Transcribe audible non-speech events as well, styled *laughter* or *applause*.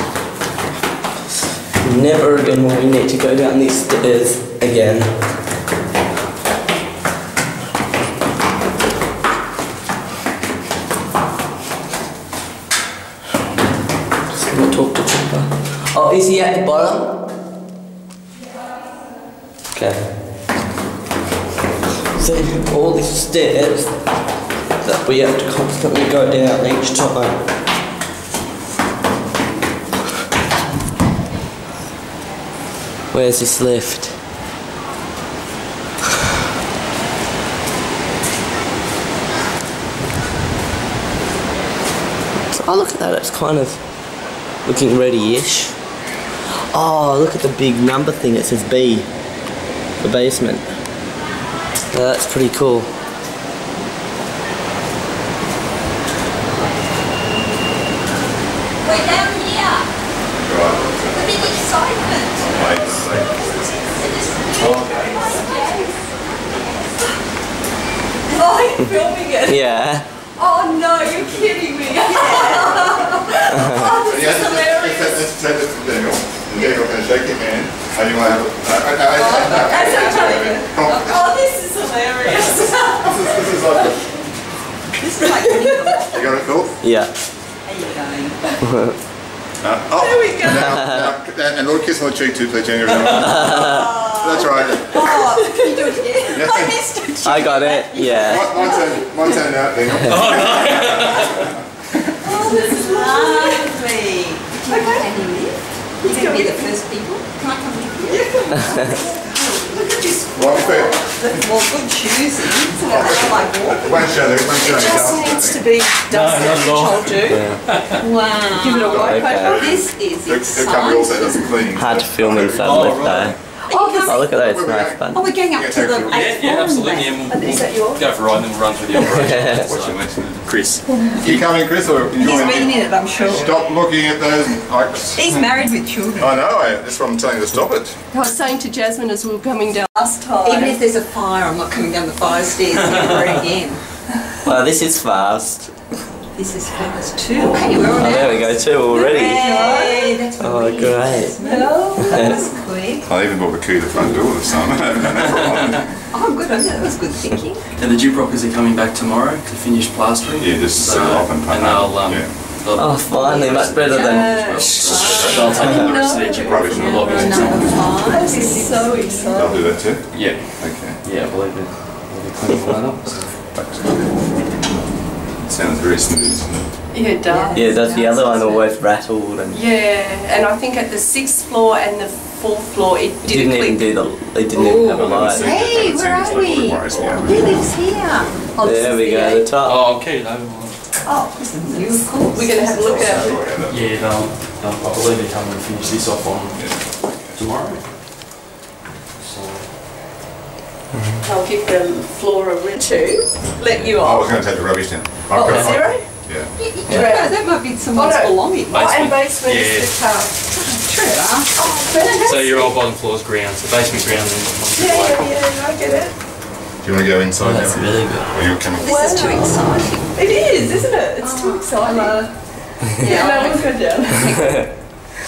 Never again will we need to go down these stairs again. Just gonna talk to Chipper. Oh, is he at the bottom? Okay. So all these stairs that we have to constantly go down each time. Where's this lift? Oh, look at that, it's kind of looking ready-ish. Oh, look at the big number thing, it says B, the basement. Yeah, that's pretty cool. We're down here. The big excitement. Oh, you're filming it. Yeah. Oh no, you're kidding me. oh, this is hilarious. Let's take this to Daniel. And Daniel can shake your hand. And you want to have a... uh, uh, uh, uh, As I'm telling you. Come on. Oh, this is hilarious. This is, this is like... This is like when you You got it, Phil? Yeah. How you going? Uh, oh. There we go. Now, now, and, and a little kiss on the cheek too, please, Jenny. That's right. Oh, can you do it again? *laughs* I missed it. I got it, yeah. My, my turn, my turn now, Daniel. *laughs* Oh, no. this is Lovely. Okay. Can you live? You're going to be the first people. Can I come with you? Look *laughs* at this. Right. Well, good choosing. So that's like walking. Won't show that, won't show It just needs to be dusted, which I'll do. Wow. Give it a wipe Okay. over. This is The, the company also does the cleaning. Hard to film inside lift though. Oh, oh, oh, oh, look at that, it's nice Oh, we're going up to the Yeah, Yeah, absolutely. then. And we'll, Is that we'll yours? go for a ride and then we'll run through the operation. *laughs* so, Chris. You coming, Chris, or you He's joining been me? in it, I'm sure. Stop looking at those items. He's married with children. I know, I, that's what I'm telling you to stop it. I was saying to Jasmine as we were coming down last time. Even if there's a fire, I'm not coming down the fire stairs ever again. *laughs* Well, this is fast. This is fast too. Hey, we're on Oh, there we go, two already. Hey, oh, that's Oh, really great. No. That's quick. I even bought the key to the front door this time. Oh, good. I know that was good thinking. And the Gyprockers are coming back tomorrow to finish plastering. Yeah, just so, set it off and paint and they'll, um, Yeah. they'll, Oh, finally, much better than. they'll take the rest of their Gyprockers from the lobbies and so Number on. five. This is so I'll do that too. Yeah, Okay. yeah, I believe it. We'll be cleaning all that up. Sounds very smooth. isn't it? Yeah, it does. Yeah, does the other one always rattled and Yeah, and I think at the sixth floor and the fourth floor it it did didn't click. even do the. It didn't even have a light. Hey, where are we? Who lives here? Oh, this There is we the go, eighth. the top. Oh, okay, no. Oh, this is new, of course. We're going to have a look at it. Yeah, they'll, they'll, I believe they're coming to finish this off on tomorrow. So, I'll give them Flora Richard. Let you off. I was going to take the rubbish down. Oh, I've got- zero? Yeah. Yeah, that might be someone's Oh, no. belongings. Oh, and basement Yeah. is the car. Trevor. so your old bottom floor is ground, so basement ground and Yeah, yeah, yeah, I get it. Do you want to go inside That's now? really good. Or you coming? This is too exciting. It is, isn't it? It's too oh, exciting. Yeah, no, we'll go down.